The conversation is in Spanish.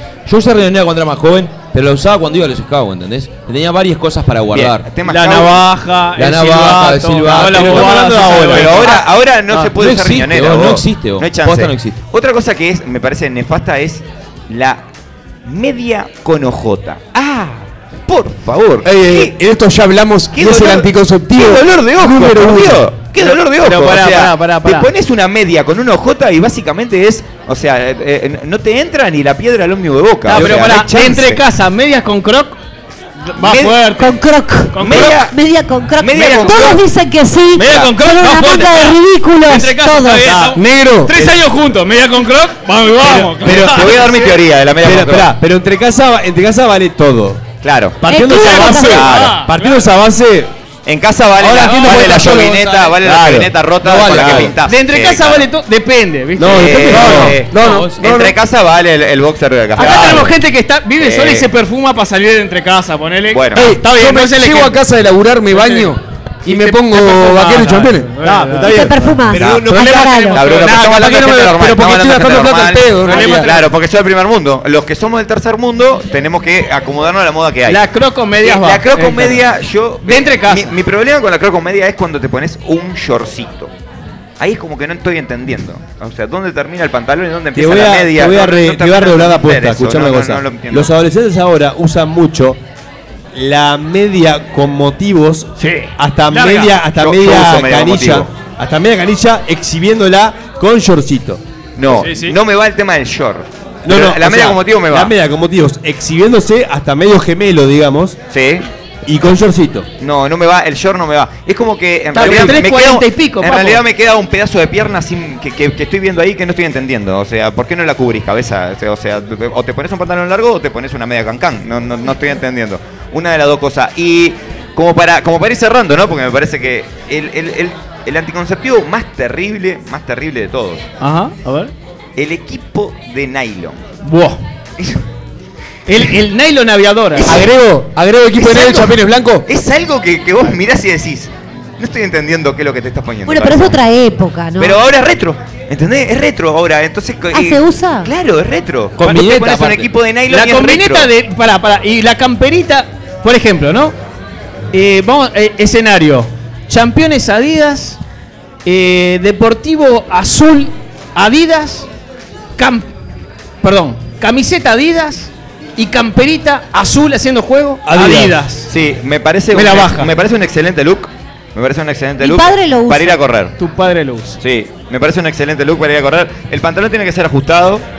Yo usé riñonera cuando era más joven, pero la usaba cuando iba a los scouts, ¿entendés? Tenía varias cosas para guardar. temas la scouts. navaja, la el navaja, el silbato, silbato. la Pero bobada, estamos hablando de esa ahora. Pero ahora, Ah, ahora no se puede no usar existe, riñonera. vos, vos. No existe, vos. No hay chance. Posta no existe. Otra cosa que es, me parece nefasta es la media con ojota. Ah, por favor. Eh, en esto ya hablamos ¿Qué y es el dolor- anticonceptivo. Qué dolor de ojo, número por uno. Dios. Qué dolor de ojo. Pero pará, o sea, pará, pará, pará. Te pones una media con una ojota y básicamente es, o sea, eh, eh, no te entra ni la piedra al ómnibus de boca. Ah, o pero sea, no pará, hay chance. entre casa, medias con croc, va Med- fuerte. Con croc. Con Media- croc. Media con croc. Media con Todos croc. dicen que sí. Media con croc, Son va una fuerte. manga de ridículos. Entre casa, todos. está bien, Ah, estamos- Negro. Eh, Tres años juntos, media con croc, vamos, vamos. Pero claro. te voy a dar mi teoría de la media pero, control. esperá, pero entre casa, entre casa vale todo. Claro. Partiendo de esa Claro, base. claro. Partiendo de esa base. En casa vale Ahora la, entiendo por vale qué la yo lo llovineta, voy a vale la usar. llovineta rota No con la vale, que claro. pintas. De entre Eh, casa claro. vale todo, depende, ¿viste? No, Eh, no, no, Entre casa vale el, el boxer de casa. Acá tenemos gente que está, vive Sí. sola y se perfuma para salir de entre casa, ponele. Bueno. Ey, está bien, yo me no es el llego a ejemplo. casa de laburar, me baño y me pongo perfumás, vaquero y dale. championes. Ah, pero está bien. Te perfumás. Pero no, Aclaralo. problemas tenemos. Nah, Labruna, pero capaz estamos hablando que de no me- gente normal, pero porque estamos hablando de gente estoy gastando plata al normal. pedo, en realidad. Claro, porque soy del primer mundo. Los que somos del tercer mundo tenemos que acomodarnos a la moda que hay. La crocomedia Sí, va. La crocomedia, yo. De entre casa. Mi, mi problema con la crocomedia es cuando te pones un shortcito. Ahí es como que no estoy entendiendo. O sea, ¿dónde termina el pantalón y dónde Te empieza voy la a, media? te voy a, No, no re- te voy a termino de redoblar la entender apuesta, eso. escuchame No, una no, cosa. no lo entiendo. Los adolescentes ahora usan mucho la media con motivos, hasta Larga. media, hasta Yo- yo media uso media con canilla, motivo. hasta media canilla exhibiéndola con shortcito. No, no me va el tema del short. No, Pero no, la o media sea, con motivo me va. La media con motivos, exhibiéndose hasta medio gemelo, digamos. Sí. Y con shortcito. No, no me va, el short no me va. Es como que em, en Está bien, realidad tenés me 40 queda, y pico, en papo. realidad me queda un pedazo de pierna sin, que, que- que estoy viendo ahí que no estoy entendiendo. O sea, ¿por qué no la cubrís cabeza? O sea, o sea, o te pones un pantalón largo o te pones una media cancán. No, no, no estoy entendiendo. Una de las dos cosas. Y como para, como para ir cerrando, ¿no? Porque me parece que el, el- el- el anticonceptivo más terrible, más terrible de todos. Ajá, a ver. El equipo de nylon. Buah. El, el nylon aviadora. Agrego, agrego equipo de Es negro y algo- championes blanco. Es algo que, que vos mirás y decís, no estoy entendiendo qué es lo que te estás poniendo. Bueno, pero es otra época, ¿no? Pero ahora es retro, ¿entendés? Es retro ahora, entonces... Ah, ¿se usa? Claro, es retro. Con Cuando vineta, te pones un aparte. equipo de nylon La y es combineta retro. de. Para, para. Y la camperita, por ejemplo, ¿no? Eh, vamos, eh, escenario. Campeones Adidas. eh, Deportivo Azul Adidas. cam- perdón. Camiseta Adidas. Y camperita azul haciendo juego. Adidas. Sí, me parece, Me un, la baja. me parece un excelente look. Me parece un excelente Mi look padre lo usa. para ir a correr. Tu padre lo usa. Sí, me parece un excelente look para ir a correr. El pantalón tiene que ser ajustado